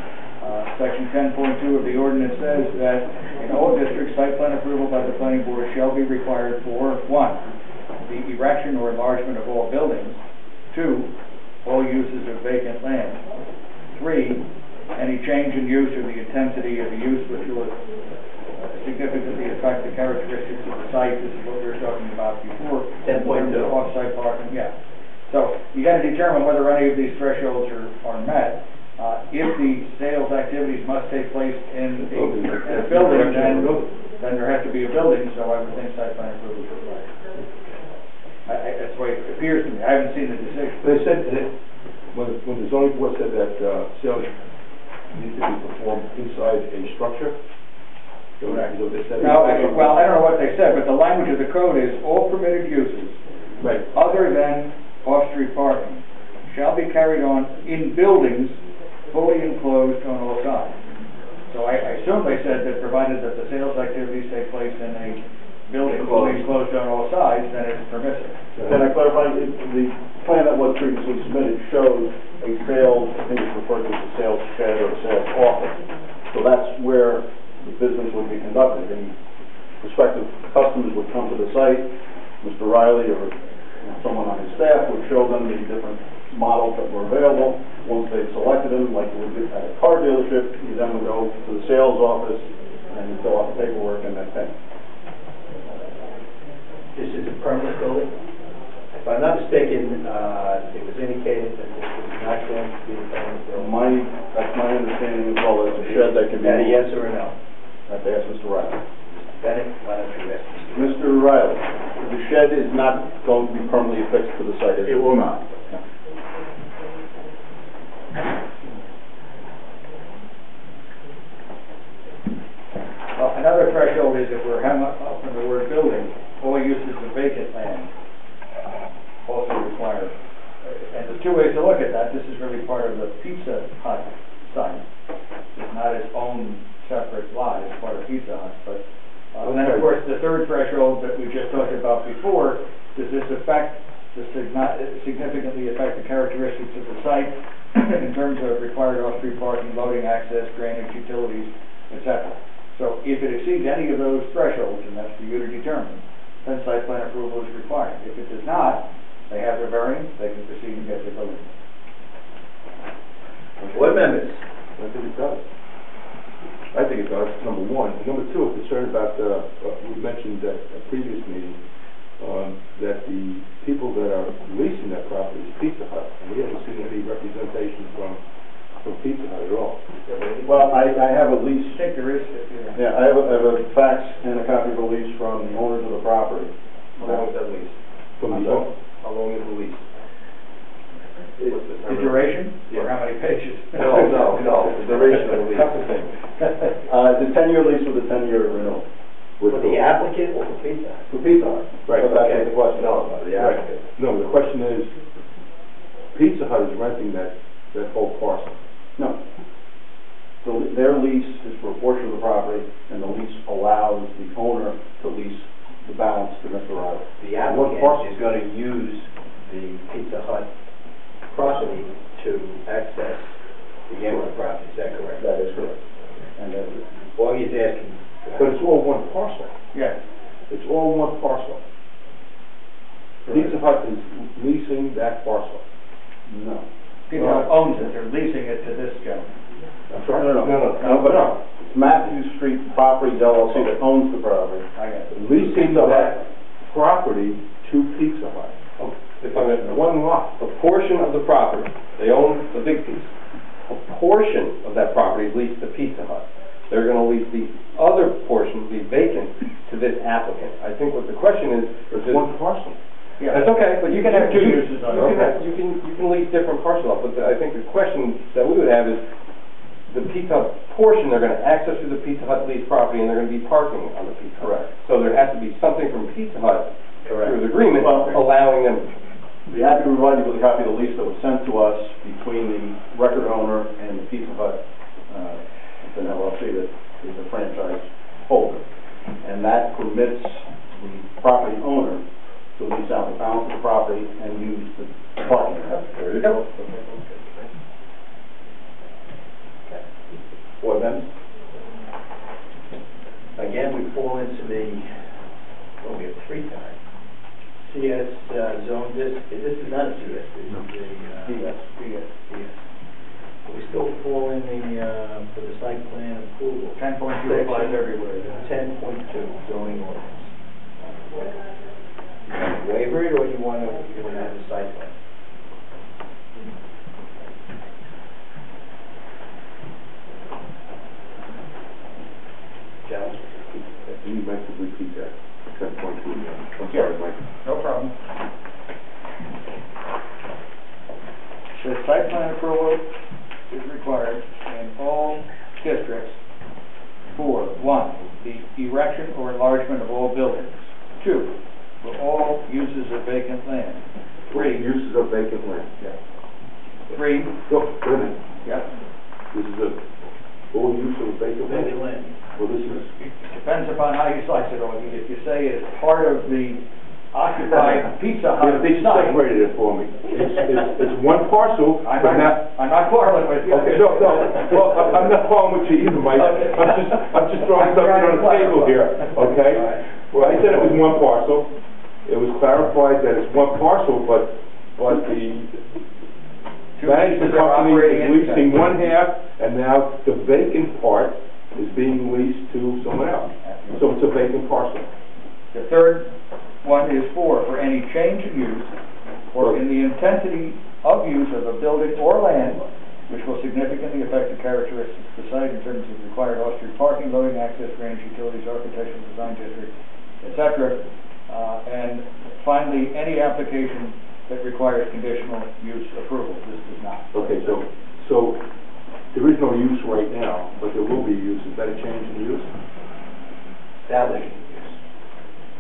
Uh, Section ten point two of the ordinance says that in all districts, site plan approval by the planning board shall be required for, one, the erection or enlargement of all buildings, two, all uses of vacant land, three, any change in use or the intensity of the use which will significantly affect the characteristics of the site, this is what we were talking about before. 10.2. Off-site parking, yeah. So you gotta determine whether any of these thresholds are, are met. If the sales activities must take place in a, in a building, then, then there has to be a building, so I would think site plan approval is required. I, I, that's the way it appears to me, I haven't seen the decision. They said that, when, when the zoning board said that, uh, sales need to be performed inside a structure. is that what they said? Now, I- well, I don't know what they said, but the language of the code is all permitted uses Right, other than off-street parking shall be carried on in buildings fully enclosed on all sides. So I, I assume they said that provided that the sales activities take place in a building fully enclosed on all sides, then it's permissive. Can I clarify, the the plan that was previously submitted shows a sales, I think it's referred to as a sales shed or a sales office. So that's where the business would be conducted, and prospective customers would come to the site, Mr. Riley or someone on his staff would show them the different models that were available. Once they selected them, like you would do at a car dealership, you then would go to the sales office and fill out the paperwork and then pay. This is a permanent building? If I'm not mistaken, uh, it was indicated that this was not going to be a permanent building. My, that's my understanding as well, as a shed that could Is be. that a yes or a no? I have to ask Mr. Riley. Bennett, why don't you ask Mr. Mr. Riley, the shed is not going to be permanently affixed to the site, is it? It will not. Well, another hung up up the word building, all uses of vacant land also required. And there's two ways to look at that, this is really part of the Pizza Hut sign. It's not its own separate lot, it's part of Pizza Hut, but, uh, and then, of course, the third threshold that we just talked about before, does this affect, does significantly affect the characteristics of the site in terms of required off-street parking, loading, access, drainage, utilities, et cetera? So if it exceeds any of those thresholds, and that's for you to determine, then site plan approval is required. If it does not, they have their variance, they can proceed and get their building. Board members? I think it does. I think it does, number one. And Number two, I'm concerned about, uh, uh, we mentioned at a previous meeting, um, that the people that are leasing that property is Pizza Hut, and we haven't seen any representation from, from Pizza Hut at all. Well, I, I have a lease, I think there is, uh, yeah, I have a, I have a fax and a copy of a lease from the owners of the property. How long is that lease? From the, I'm? How long is the lease? What's the the term? duration, or how many pages? No, no, no, the duration of the lease. Couple things. Uh, it's a ten-year lease with a ten-year renewal. For the applicant or for Pizza Hut? For Pizza Hut. Right, But that's okay. what the question. No, for the Right. applicant. no, the question is, Pizza Hut is renting that, that whole parcel. No. The, their lease is for a portion of the property, and the lease allows the owner to lease the balance to Mr. Riley. The What parcel? applicant is gonna use the Pizza Hut property to access the Amway property, is that correct? That is correct. And that, All he's asking. But it's all one parcel. Yes. It's all one parcel. Pizza Hut is leasing that parcel. no. People owns it, they're leasing it to this gentleman. I'm No, no, no. No, but no. It's Matthew Street Properties LLC that owns the property. I got it. Leasing that property to Pizza Hut. Oh, if I may, One lot. a portion of the property, they own the big piece. A portion of that property is leased to Pizza Hut. They're gonna lease the other portion, the vacant, to this applicant. I think what the question is, It's is one parcel. Yeah. That's okay, but you can have two uses on You it. can, have- you can, you can lease different parcels off, but the- I think the question that we would have is, the Pizza Hut portion, they're gonna access through the Pizza Hut lease property, and they're gonna be parking on the Pizza Hut. Correct. So there has to be something from Pizza Hut Correct. through the agreement Well- allowing them, Be happy to provide you with a copy of the lease that was sent to us between the record owner and the Pizza Hut, uh, it's an LLC that is the franchise holder. And that permits the property owner to lease out the balance of the property and use the parking area. there you go. Board members? Again, we fall into the, well, we have three times. CS uh, zone, this, this is not a CS, this is a, uh... DS, DS. DS. We still fall in the, uh, for the site plan approval. Ten point two applies everywhere. Ten point two zoning ordinance. You wanna Waiver it, or you wanna, you wanna have a site plan? John? Can you might repeat that, ten point two again? I'm sorry, Mike. No problem. The site plan approval is required in all districts for, one, the erection or enlargement of all buildings. Two, for all uses of vacant land. Three, Uses of vacant land. Yeah. three, Go, go ahead. yep, This is a, full use of vacant land? Vacant land. Well, this is, depends upon how you slice it, or if you say it's part of the occupied Pizza Hut if they site. separated it for me, it's, it's, it's one parcel, I'm but not, not, I'm not quarreling with you. Okay, no, no, well, I'm I'm not calling with you either, Mike. I'm just, I'm just throwing something on the table here, okay? Well, I said it was one parcel. It was clarified that it's one parcel, but, but the management company is leasing one half, and now the vacant part is being leased to someone else. So it's a vacant parcel. The third one is four, for any change in use or in the intensity of use of a building or land which will significantly affect the characteristics of the site in terms of required off-street parking, loading, access, drainage, utilities, architectural design district, et cetera. Uh, and finally, any application that requires conditional use approval. This does not. Okay, so, so there is no use right now, but there will be use. Is that a change in use? Establishing use.